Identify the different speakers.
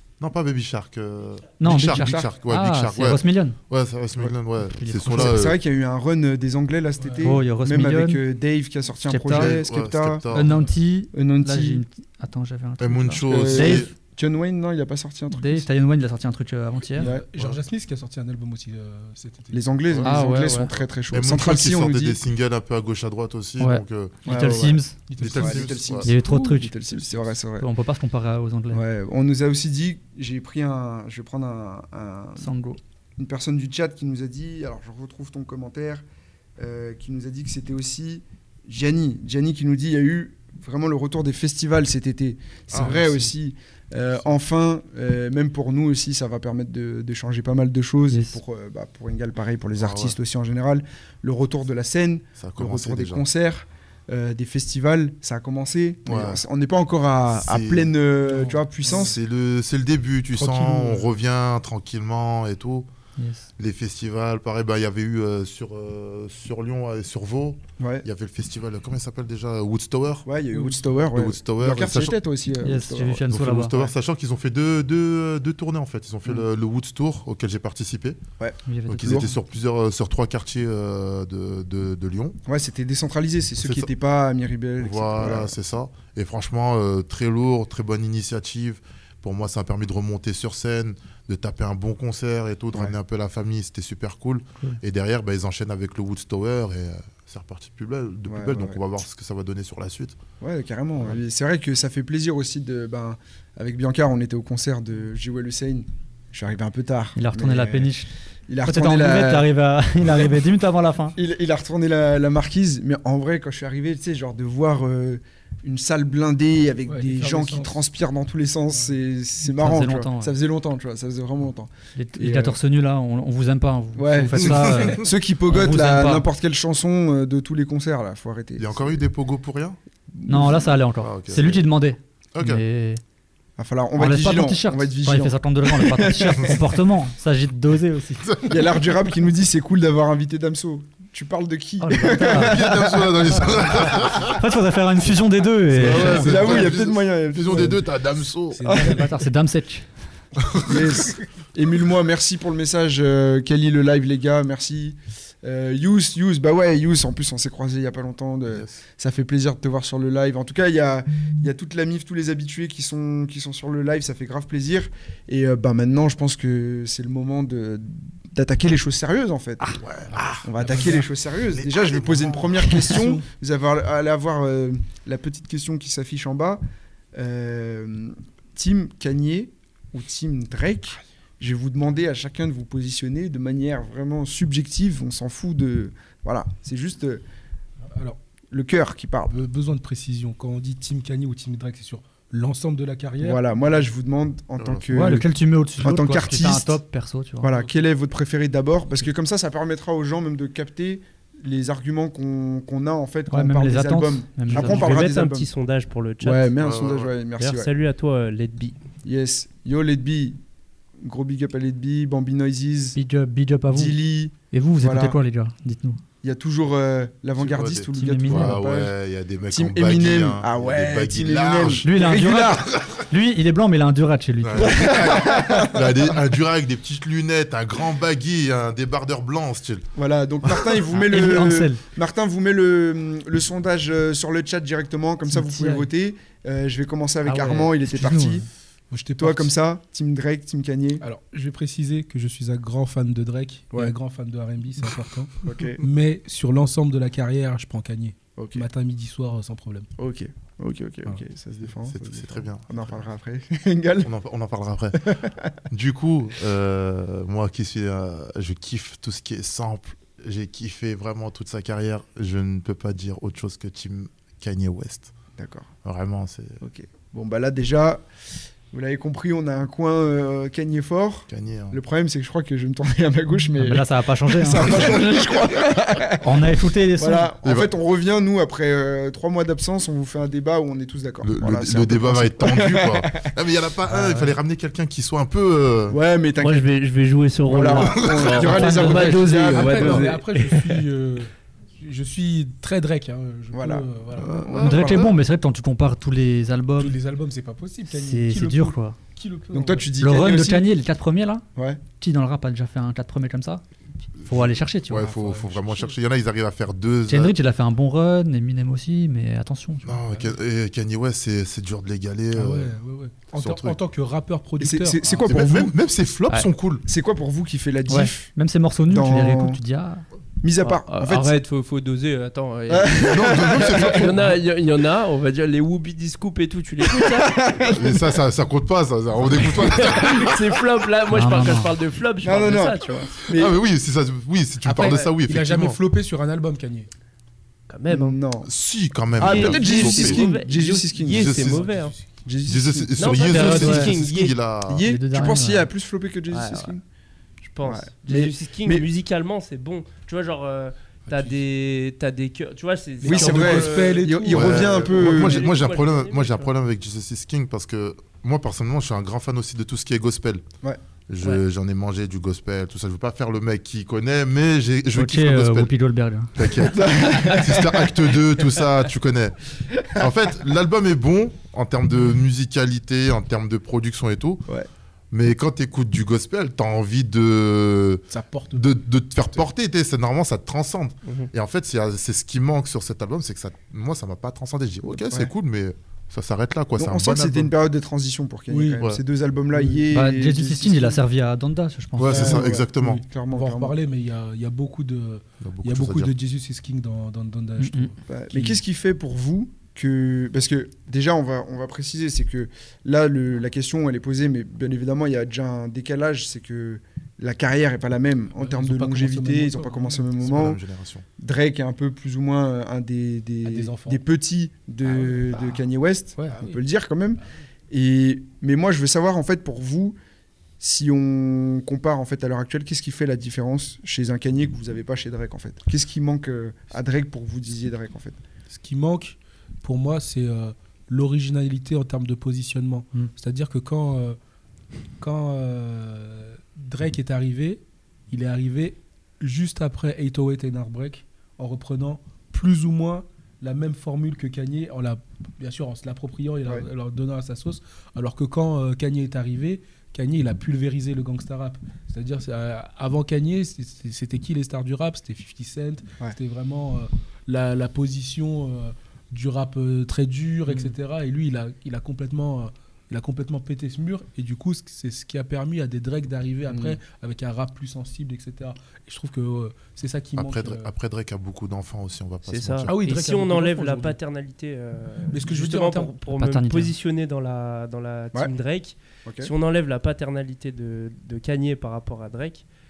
Speaker 1: Non, pas Baby Shark. euh,
Speaker 2: Non,
Speaker 1: Big
Speaker 2: Big
Speaker 1: Shark,
Speaker 2: Shark.
Speaker 1: Big Shark, ouais,
Speaker 2: ah,
Speaker 1: Big Shark,
Speaker 2: c'est
Speaker 1: ouais.
Speaker 2: Ross Million.
Speaker 1: Ouais, ça reste Midland, ouais.
Speaker 2: Il est
Speaker 1: Ces
Speaker 2: français.
Speaker 1: sons-là.
Speaker 3: C'est
Speaker 1: euh,
Speaker 3: vrai qu'il y a eu un run euh, des Anglais là cet
Speaker 4: Ouais.
Speaker 3: été.
Speaker 2: Oh, il y a Ross
Speaker 3: même
Speaker 2: Million,
Speaker 3: avec euh, Dave qui a sorti un
Speaker 2: Skepta.
Speaker 3: projet,
Speaker 1: ouais,
Speaker 3: Skepta, Euh,
Speaker 1: Skepta.
Speaker 2: Unanti. Là, j'ai
Speaker 3: Unanti,
Speaker 2: une... Attends, j'avais un
Speaker 1: Et
Speaker 2: truc. là.
Speaker 1: Muncho
Speaker 3: Euh,
Speaker 1: aussi.
Speaker 2: Dave.
Speaker 3: John Wayne, non, il a pas sorti un truc.
Speaker 2: Dave, Taïwan Wayne, il a sorti un truc euh,
Speaker 4: Il
Speaker 2: avant-hier.
Speaker 4: y a
Speaker 3: Ouais.
Speaker 4: Georgia Smith qui a sorti un album aussi euh, cet été.
Speaker 3: Les Anglais,
Speaker 2: Ah,
Speaker 3: les Anglais
Speaker 2: ouais,
Speaker 3: sont
Speaker 2: ouais.
Speaker 3: très très
Speaker 1: Et
Speaker 3: chauds.
Speaker 1: Muncho
Speaker 3: Central
Speaker 1: qui
Speaker 3: C, on nous
Speaker 1: sortait des
Speaker 3: dit.
Speaker 1: singles un peu à gauche à droite aussi.
Speaker 2: Ouais.
Speaker 1: Donc, euh,
Speaker 3: Ouais,
Speaker 2: Little
Speaker 3: ouais, ouais.
Speaker 2: Sims.
Speaker 4: Little
Speaker 1: Little
Speaker 4: Sims.
Speaker 1: Sims,
Speaker 3: Little Sims.
Speaker 1: ouais.
Speaker 2: Il y a eu trop de trucs.
Speaker 3: Little Sims, c'est vrai, c'est vrai.
Speaker 2: On peut pas se comparer aux Anglais.
Speaker 3: Ouais, on nous a aussi dit, j'ai pris un, je vais prendre un- un,
Speaker 2: Sango.
Speaker 3: une personne du chat qui nous a dit, alors je retrouve ton commentaire, euh, qui nous a dit que c'était aussi Gianni. Gianni qui nous dit il y a eu vraiment le retour des festivals cet été. C'est
Speaker 1: Ah,
Speaker 3: vrai
Speaker 1: merci.
Speaker 3: aussi. Euh, enfin, euh, même pour nous aussi, ça va permettre de, de changer pas mal de choses.
Speaker 2: Yes.
Speaker 3: Et Pour, euh, bah, pour Ingal, pareil, pour les
Speaker 1: Ah,
Speaker 3: artistes aussi en général. Le retour de la scène,
Speaker 1: ça a
Speaker 3: le
Speaker 1: commencé
Speaker 3: retour
Speaker 1: déjà.
Speaker 3: des concerts. euh, des festivals, ça a commencé. mais
Speaker 1: Ouais.
Speaker 3: On n'est pas encore à, à
Speaker 1: C'est-
Speaker 3: pleine euh,
Speaker 4: Non.
Speaker 3: tu vois, puissance.
Speaker 1: C'est le, c'est le début, tu sens,
Speaker 4: Tranquillou.
Speaker 1: on revient tranquillement et tout.
Speaker 2: Yes.
Speaker 1: Les festivals, pareil, bah, il y avait eu euh, sur, euh, sur Lyon et sur Vaud,
Speaker 3: Ouais.
Speaker 1: il y avait le festival, comment il s'appelle déjà Woodstower
Speaker 3: Ouais, il y a eu Woodstower.
Speaker 1: Mmh. Le
Speaker 3: Ouais.
Speaker 1: Woodstower,
Speaker 3: Leur carte,
Speaker 1: sachant-
Speaker 3: c'était toi aussi. euh,
Speaker 2: Yes,
Speaker 3: Woodstower.
Speaker 2: j'ai vu
Speaker 1: Ils ont
Speaker 2: Fianso
Speaker 1: fait le
Speaker 2: là-bas.
Speaker 1: Woodstower, sachant qu'ils ont fait deux, deux, deux tournées en fait. Ils ont fait
Speaker 3: Mm.
Speaker 1: le, le Woods Tour auquel j'ai participé.
Speaker 2: Il y avait
Speaker 1: Donc
Speaker 2: d'autres
Speaker 1: ils
Speaker 3: Tour.
Speaker 1: étaient sur plusieurs, euh, sur trois quartiers euh, de, de, de Lyon.
Speaker 3: Ouais, c'était décentralisé. C'est ceux
Speaker 1: C'est
Speaker 3: qui
Speaker 1: ça.
Speaker 3: n'étaient pas à Miribel. etc.
Speaker 1: Voilà,
Speaker 3: Ouais.
Speaker 1: c'est ça. Et franchement, euh, très lourd, très bonne initiative. Pour moi, ça a permis de remonter sur scène, de taper un bon concert et tout, de
Speaker 3: Ouais.
Speaker 1: ramener un peu la famille. C'était super cool.
Speaker 2: Cool.
Speaker 1: Et derrière, bah, ils enchaînent avec le Woodstower et euh, c'est reparti de plus belle. De plus
Speaker 3: Ouais,
Speaker 1: belle
Speaker 3: ouais,
Speaker 1: donc
Speaker 3: ouais.
Speaker 1: on va voir ce que ça va donner sur la suite.
Speaker 3: Ouais, carrément. Et C'est vrai que ça fait plaisir aussi de. Ben, avec Bianca, on était au concert de Jewel Hussein. Je suis arrivé un peu tard.
Speaker 2: Il a retourné
Speaker 3: mais-
Speaker 2: la péniche.
Speaker 3: Il a
Speaker 2: Quand t'étais en
Speaker 3: retourné
Speaker 2: buvette,
Speaker 3: la.
Speaker 2: t'arrives à- il est arrivé 10 minutes avant la fin.
Speaker 3: Il, il a retourné la, la marquise, mais en vrai, quand je suis arrivé, tu sais, genre de voir euh, une salle blindée avec
Speaker 4: Ouais,
Speaker 3: des gens qui
Speaker 4: l'effervescence.
Speaker 3: transpirent dans tous les sens, c'est- c'est
Speaker 2: Ça
Speaker 3: marrant.
Speaker 2: faisait
Speaker 3: tu vois.
Speaker 2: longtemps, ouais.
Speaker 3: Ça faisait longtemps, tu vois, ça faisait vraiment longtemps.
Speaker 2: Les,
Speaker 3: Et,
Speaker 2: les gars
Speaker 3: euh,
Speaker 2: torse nu là, on, on vous aime pas. hein, vous,
Speaker 3: Ouais,
Speaker 2: vous faites ça. euh,
Speaker 3: ceux qui
Speaker 2: on
Speaker 3: pogotent
Speaker 2: vous
Speaker 3: la-
Speaker 2: aime pas.
Speaker 3: n'importe quelle chanson euh, de tous les concerts, là, faut arrêter.
Speaker 1: Il y a encore eu des pogos pour rien
Speaker 2: Non, là ça allait encore.
Speaker 1: Ah, ok.
Speaker 2: C'est lui qui demandait.
Speaker 1: Ok.
Speaker 2: Mais
Speaker 3: Va falloir, on,
Speaker 2: on,
Speaker 3: va être
Speaker 2: laisse pas
Speaker 3: vigilant.
Speaker 2: ton t-shirt.
Speaker 3: On va être
Speaker 2: Quand il
Speaker 3: vigilant.
Speaker 2: fait 50 degrés, on laisse pas ton t-shirt. Comportement, ça agit de doser aussi.
Speaker 3: Il y a l'art durable qui nous dit c'est cool d'avoir invité Damso. Tu parles de qui
Speaker 2: Oh, le bâtard.
Speaker 1: Bien sûr, là, dans les-
Speaker 2: en fait, faudrait faire une fusion des deux.
Speaker 1: Ouais,
Speaker 2: Et...
Speaker 1: ouais, c'est
Speaker 3: J'avoue,
Speaker 1: vrai,
Speaker 3: il y a
Speaker 1: la
Speaker 3: peut-être moyen. il y a
Speaker 1: La
Speaker 3: peut-être
Speaker 1: fusion des
Speaker 3: moyen.
Speaker 1: deux, t'as Damso.
Speaker 3: Oh.
Speaker 4: C'est-
Speaker 2: Ah, le bâtard, c'est Dame Sech.
Speaker 3: Yes. Émule-moi, merci pour le message. euh, Kelly, le live, les gars, merci. Euh, Yous, Yous, bah ouais, Yous, en plus, on s'est croisés il y a pas longtemps. de-
Speaker 1: Yes.
Speaker 3: Ça fait plaisir de te voir sur le live. En tout cas, il y a, il y a toute la MIF, tous les habitués qui sont, qui sont sur le live, ça fait grave plaisir. Et euh, bah, maintenant, je pense que c'est le moment de d'attaquer les choses sérieuses en fait. Ah, on va attaquer les choses sérieuses.
Speaker 1: Les-
Speaker 3: Déjà, je vais
Speaker 1: les
Speaker 3: poser une
Speaker 1: moments.
Speaker 3: première question. Vous avez- allez avoir euh, la petite question qui s'affiche en bas. Euh, team Kanye ou Team Drake Je vais vous demander à chacun de vous positionner de manière vraiment subjective. On s'en fout de... Voilà, c'est juste euh,
Speaker 4: Alors,
Speaker 3: le cœur qui parle.
Speaker 4: euh, be- besoin de précision. Quand on dit Team Kanye ou Team Drake, c'est sur l'ensemble de la carrière.
Speaker 3: Voilà, moi là je vous demande en
Speaker 1: Euh,
Speaker 3: tant que.
Speaker 2: Ouais, lequel tu mets au-dessus de
Speaker 3: Euh, En
Speaker 2: l'autre,
Speaker 3: tant
Speaker 2: quoi, parce que t'as
Speaker 3: qu'artiste.
Speaker 2: un top perso, tu vois.
Speaker 3: Voilà, quel est votre préféré d'abord Parce que comme ça, ça permettra aux gens même de capter les arguments qu'on qu'on a en fait quand
Speaker 2: Ouais,
Speaker 3: on
Speaker 2: même
Speaker 3: parle
Speaker 2: les
Speaker 3: des
Speaker 2: attentes.
Speaker 3: albums.
Speaker 2: même les
Speaker 3: Après, on
Speaker 2: attentes.
Speaker 5: Je vais
Speaker 3: parlera
Speaker 5: mettre
Speaker 3: des
Speaker 5: un
Speaker 3: albums.
Speaker 5: petit sondage pour le chat.
Speaker 3: Ouais, mets un
Speaker 1: Ouais,
Speaker 3: sondage,
Speaker 1: ouais,
Speaker 3: ouais, merci.
Speaker 5: D'ailleurs,
Speaker 3: ouais.
Speaker 5: salut à toi, euh, Let Be.
Speaker 3: Yes, yo Letby, gros big up à Letby, Bambi Noises,
Speaker 2: Big up, big up à vous.
Speaker 3: Dilly.
Speaker 2: Et vous, vous
Speaker 3: Voilà.
Speaker 2: écoutez quoi, les gars Dites-nous.
Speaker 3: Il y a toujours euh, l'avant-gardiste ou le
Speaker 1: Team
Speaker 2: Team
Speaker 3: gars de
Speaker 2: Eminem.
Speaker 3: la
Speaker 1: Ah
Speaker 3: page.
Speaker 1: ouais, il y a des mecs
Speaker 3: Team
Speaker 1: en baggy,
Speaker 3: Eminem.
Speaker 1: hein.
Speaker 3: Ah
Speaker 1: Il y a des
Speaker 3: ouais,
Speaker 1: baggy
Speaker 3: Team Eminem.
Speaker 1: larges.
Speaker 2: Lui, il a un
Speaker 3: Regular.
Speaker 2: Lui, il est blanc, mais il a un Durac chez lui. Ah, tu vois.
Speaker 1: Il a des- un durag, des petites lunettes, un grand baggy, un débardeur blanc, style.
Speaker 3: Voilà, donc Martin, il vous met
Speaker 2: Ah, Emile
Speaker 3: le.
Speaker 2: Hansel.
Speaker 3: Martin vous met le, le sondage euh, sur le chat directement, comme ça vous
Speaker 2: Petit
Speaker 3: pouvez
Speaker 2: eye.
Speaker 3: voter. Euh, je vais commencer avec
Speaker 2: Ah ouais,
Speaker 3: Armand, il était
Speaker 2: excuse-nous,
Speaker 3: parti.
Speaker 2: hein.
Speaker 4: Moi, j'étais
Speaker 3: Toi,
Speaker 4: parti-
Speaker 3: comme ça, Team Drake, Team Kanye.
Speaker 4: Alors, je vais préciser que je suis un grand fan de Drake
Speaker 3: Ouais.
Speaker 4: et un grand fan de RB, c'est important.
Speaker 3: Ok,
Speaker 4: Mais sur l'ensemble de la carrière, je prends Kanye.
Speaker 3: ok,
Speaker 4: Matin, midi, soir, euh, sans problème.
Speaker 3: ok, ok, ok, ok,
Speaker 2: Ah.
Speaker 3: ça se défend. ça se
Speaker 1: C'est c'est
Speaker 3: défend.
Speaker 1: très bien.
Speaker 3: On en reparlera après. Engal
Speaker 1: On en, on en parlera après. du coup, euh, moi qui suis. euh, je kiffe tout ce qui est simple. J'ai kiffé vraiment toute sa carrière. Je ne peux pas dire autre chose que Team Kanye West.
Speaker 3: D'accord,
Speaker 1: Vraiment, c'est
Speaker 3: ok. Bon, bah là, déjà, vous l'avez compris, on a un coin euh, Kanye fort.
Speaker 1: Kanye. hein.
Speaker 3: Le problème, c'est que je crois que je vais me tourner à ma gauche, mais.
Speaker 2: Ah, mais là, ça va pas changer. hein.
Speaker 3: ça va pas changer, je crois.
Speaker 2: On a écouté les sons.
Speaker 3: Voilà. En
Speaker 1: Et bah-
Speaker 3: fait, on revient, nous, après euh, trois mois d'absence, on vous fait un débat où on est tous d'accord.
Speaker 1: Le, le-
Speaker 3: Voilà,
Speaker 1: le
Speaker 3: c'est un peu
Speaker 1: débat
Speaker 3: le
Speaker 1: va
Speaker 3: principe.
Speaker 1: être tendu, quoi. Ah, mais il n'y en a pas un. Il fallait ramener quelqu'un qui soit un peu. euh,
Speaker 3: Ouais, mais
Speaker 5: Moi,
Speaker 3: t'inquiète.
Speaker 5: je vais, je vais jouer ce rôle-là.
Speaker 3: Voilà, on- il y aura des
Speaker 5: On va
Speaker 3: avantages.
Speaker 5: doser, on va
Speaker 4: Après,
Speaker 5: doser.
Speaker 4: non, mais après, je suis, euh, je suis très Drake. hein, je peux,
Speaker 3: Voilà.
Speaker 4: euh, voilà.
Speaker 3: On en
Speaker 2: Drake est
Speaker 3: reparlera.
Speaker 2: bon, mais c'est vrai que quand tu compares tous les
Speaker 4: Tous
Speaker 2: albums,
Speaker 4: les albums, c'est pas possible. Kanye.
Speaker 2: c'est
Speaker 4: Qui
Speaker 2: c'est
Speaker 4: le
Speaker 2: dur,
Speaker 4: peut-
Speaker 2: quoi.
Speaker 4: Qui le peut en
Speaker 3: Donc toi
Speaker 4: vrai
Speaker 3: tu dis
Speaker 2: Le
Speaker 3: Kanye
Speaker 2: run de
Speaker 3: aussi
Speaker 2: Kanye, les 4 premiers, là
Speaker 3: Ouais.
Speaker 2: Qui dans le rap a déjà fait un 4 premiers comme ça Faut aller chercher, tu vois.
Speaker 1: ouais, faut,
Speaker 4: faut
Speaker 1: faut
Speaker 4: aller
Speaker 1: vraiment
Speaker 4: chercher.
Speaker 1: chercher. Il y en a, ils arrivent à faire deux. euh,
Speaker 2: Kendrick, il a fait un bon run, Eminem aussi, mais attention. tu vois.
Speaker 1: Non, Ken- et Kanye West, c'est c'est dur de les galer.
Speaker 4: Ah ouais,
Speaker 1: euh.
Speaker 4: ouais, ouais. En,
Speaker 1: sur
Speaker 4: tant-
Speaker 1: truc.
Speaker 4: en tant que rappeur
Speaker 3: C'est-
Speaker 4: producteur.
Speaker 3: C'est c'est
Speaker 4: ah,
Speaker 3: quoi pour
Speaker 1: Même,
Speaker 3: vous
Speaker 1: même- même ses flops
Speaker 2: Ouais.
Speaker 1: sont cool.
Speaker 3: C'est quoi pour vous qui fait la diff
Speaker 2: Ouais. Même ses morceaux nus, tu
Speaker 3: Dans-
Speaker 2: les réécoutes, tu te dis ah.
Speaker 3: Mis à part.
Speaker 5: Ah,
Speaker 3: en fait,
Speaker 5: Arrête, faut, faut doser. euh, Attends, euh,
Speaker 1: Non, non, c'est-
Speaker 5: il y en a, il y- il y en a, on va dire les Whoopi Discoup et tout. Tu les écoutes hein. ça
Speaker 1: Mais ça, ça, ça compte pas, ça. ça- on écoute pas.
Speaker 5: C'est flop là. Moi, je
Speaker 2: Non, non,
Speaker 5: parle, quand
Speaker 2: non.
Speaker 5: je parle de flop, je
Speaker 3: Non,
Speaker 5: parle
Speaker 3: non,
Speaker 5: de
Speaker 3: non.
Speaker 5: ça, tu vois.
Speaker 3: Mais-
Speaker 1: Ah, mais oui, si, ça, oui, si tu
Speaker 4: après,
Speaker 1: parles de ça, oui,
Speaker 4: Il a
Speaker 1: effectivement.
Speaker 4: jamais floppé sur un album, Kanye.
Speaker 5: Quand même. hein.
Speaker 3: Non.
Speaker 1: Si, quand même.
Speaker 3: Ah,
Speaker 5: Et-
Speaker 3: peut-être Jesus
Speaker 5: c'est
Speaker 3: is King.
Speaker 5: mauvais.
Speaker 3: Jesus
Speaker 5: Yes,
Speaker 3: is King.
Speaker 5: yes,
Speaker 1: Jesus
Speaker 5: c'est
Speaker 1: is-
Speaker 5: mauvais. hein.
Speaker 3: Jesus
Speaker 1: Jesus,
Speaker 3: is
Speaker 1: sur
Speaker 5: pas
Speaker 1: Yezus,
Speaker 5: Période,
Speaker 1: c'est
Speaker 5: ouais.
Speaker 1: Jesus King, il a.
Speaker 3: King. Yeah,
Speaker 2: Les deux
Speaker 3: tu
Speaker 2: derniers,
Speaker 3: penses qu'il y a
Speaker 2: ouais.
Speaker 3: plus floppé que Jesus
Speaker 5: Ouais,
Speaker 3: is King
Speaker 5: Je pense.
Speaker 3: Ouais.
Speaker 5: Mais,
Speaker 3: Mais-
Speaker 5: Jesus King,
Speaker 3: mais-
Speaker 5: musicalement, c'est bon. Tu vois, genre, euh, t'as des, t'as des cœurs. Tu vois, c'est.
Speaker 3: Oui, c'est
Speaker 5: un peu,
Speaker 3: vrai.
Speaker 4: gospel et
Speaker 3: Il,
Speaker 4: tout.
Speaker 3: il
Speaker 1: Ouais.
Speaker 3: revient un peu. euh,
Speaker 1: Moi, j'ai- moi, j'ai un
Speaker 5: Ouais,
Speaker 1: problème.
Speaker 5: j'ai-
Speaker 1: Moi, j'ai un problème avec Jesus is King parce que moi, personnellement, je suis un grand fan aussi de tout ce qui est gospel.
Speaker 3: Ouais.
Speaker 1: Je-
Speaker 5: Ouais.
Speaker 1: J'en ai mangé du gospel, tout ça. Je veux pas faire le mec qui connaît, mais j'ai- je
Speaker 2: ok,
Speaker 1: kiffe le
Speaker 2: euh,
Speaker 1: gospel.
Speaker 2: Whoopi Goldberg.
Speaker 1: T'inquiète. Sister Act 2, tout ça, tu connais. En fait, l'album est bon en termes de musicalité, en termes de production et tout.
Speaker 3: Ouais.
Speaker 1: Mais quand t'écoutes du gospel, t'as envie de,
Speaker 4: Ça porte.
Speaker 1: de, de te faire porter. t'es- C'est normalement, ça te transcende.
Speaker 5: Mhm.
Speaker 1: Et en fait, c'est c'est ce qui manque sur cet album, c'est que ça, moi, ça m'a pas transcendé. Je dis, ok, c'est
Speaker 3: Ouais.
Speaker 1: cool, mais ça s'arrête là, quoi.
Speaker 3: Donc,
Speaker 1: C'est un
Speaker 3: on sent
Speaker 1: bon
Speaker 3: que c'était une
Speaker 1: album.
Speaker 3: période de transition pour Kanye.
Speaker 4: Oui,
Speaker 3: quand même.
Speaker 1: ouais.
Speaker 3: Ces deux albums-là,
Speaker 4: Oui.
Speaker 3: Ye
Speaker 2: Bah,
Speaker 3: et
Speaker 2: Jay Sixteen, il a
Speaker 3: 16,
Speaker 2: servi à Donda, je pense.
Speaker 1: Ouais, c'est
Speaker 4: Ouais,
Speaker 1: ça,
Speaker 4: ouais.
Speaker 1: exactement.
Speaker 4: Oui.
Speaker 3: Clairement,
Speaker 4: On va en
Speaker 3: clairement.
Speaker 4: reparler, mais il y a, il y a beaucoup de,
Speaker 1: Il y a beaucoup,
Speaker 4: il y a
Speaker 1: de choses à
Speaker 4: beaucoup
Speaker 1: dire.
Speaker 4: de Jesus is King dans, dans, dans Donda,
Speaker 2: Mm,
Speaker 4: je
Speaker 2: mm.
Speaker 4: trouve.
Speaker 3: Ouais,
Speaker 4: qui-
Speaker 3: Mais qu'est-ce qui fait pour vous que. Parce que déjà, on va, on va préciser, c'est que là, le- la question, elle est posée, mais bien évidemment, il y a déjà un décalage, c'est que la carrière n'est pas la même en
Speaker 4: Ils
Speaker 3: termes
Speaker 4: ont
Speaker 3: de
Speaker 4: pas commencé au même
Speaker 3: longévité, ils
Speaker 4: moment,
Speaker 3: n'ont
Speaker 4: quoi.
Speaker 3: pas commencé au même
Speaker 1: C'est pas la
Speaker 3: moment.
Speaker 1: même génération.
Speaker 3: Drake est un peu plus ou moins euh, un des, des,
Speaker 4: Ah, des enfants.
Speaker 3: petits de,
Speaker 4: Ah Bah ouais,
Speaker 3: de
Speaker 4: bah.
Speaker 3: Kanye West,
Speaker 4: Ouais,
Speaker 3: on peut le dire quand même. Et, mais moi, je veux savoir, en fait, pour vous, si on compare en fait à l'heure actuelle, qu'est-ce qui fait la différence chez un Kanye que vous n'avez pas chez Drake en fait Qu'est-ce qui manque euh, à Drake pour que vous disiez Drake en fait
Speaker 4: Ce qui manque, pour moi, c'est euh, l'originalité en termes de positionnement.
Speaker 2: Mm.
Speaker 4: C'est-à-dire que quand, euh, quand euh, Drake est arrivé, il est arrivé juste après 808 et Heartbreak, en reprenant plus ou moins la même formule que Kanye, en la, bien sûr en se l'appropriant et la-
Speaker 3: Ouais.
Speaker 4: en leur donnant à sa sauce. Alors que quand euh, Kanye est arrivé, Kanye, il a pulvérisé le gangsta rap. C'est-à-dire, c'est, euh, avant Kanye, c'est- c'est- c'était qui les stars du rap C'était 50 Cent,
Speaker 3: Ouais.
Speaker 4: c'était vraiment euh, la, la position euh, du rap euh, très dur,
Speaker 2: Mm.
Speaker 4: etc. Et lui, il a, il, a complètement, euh, il a complètement pété ce mur. Et du coup, c- c'est ce qui a permis à des Drake d'arriver
Speaker 2: Mm.
Speaker 4: après avec un rap plus sensible, etc. Et je trouve que euh, c'est ça qui
Speaker 1: Après,
Speaker 4: manque.
Speaker 1: Dra-
Speaker 4: euh.
Speaker 1: après, Drake a beaucoup d'enfants aussi, on va pas
Speaker 5: C'est
Speaker 1: se
Speaker 5: ça.
Speaker 1: mentir.
Speaker 4: Ah oui,
Speaker 5: et
Speaker 4: Drake
Speaker 5: si
Speaker 4: a
Speaker 5: on
Speaker 4: beaucoup
Speaker 5: enlève
Speaker 4: d'enfants
Speaker 5: la
Speaker 4: aujourd'hui. hein.
Speaker 5: paternalité, euh,
Speaker 4: Mais ce que je veux dire
Speaker 5: justement
Speaker 4: en termes-
Speaker 5: pour, pour me
Speaker 2: Paternité.
Speaker 5: positionner dans la, dans la team Drake,
Speaker 3: Ok.
Speaker 5: si on enlève la paternalité de, de Kanye par rapport à Drake,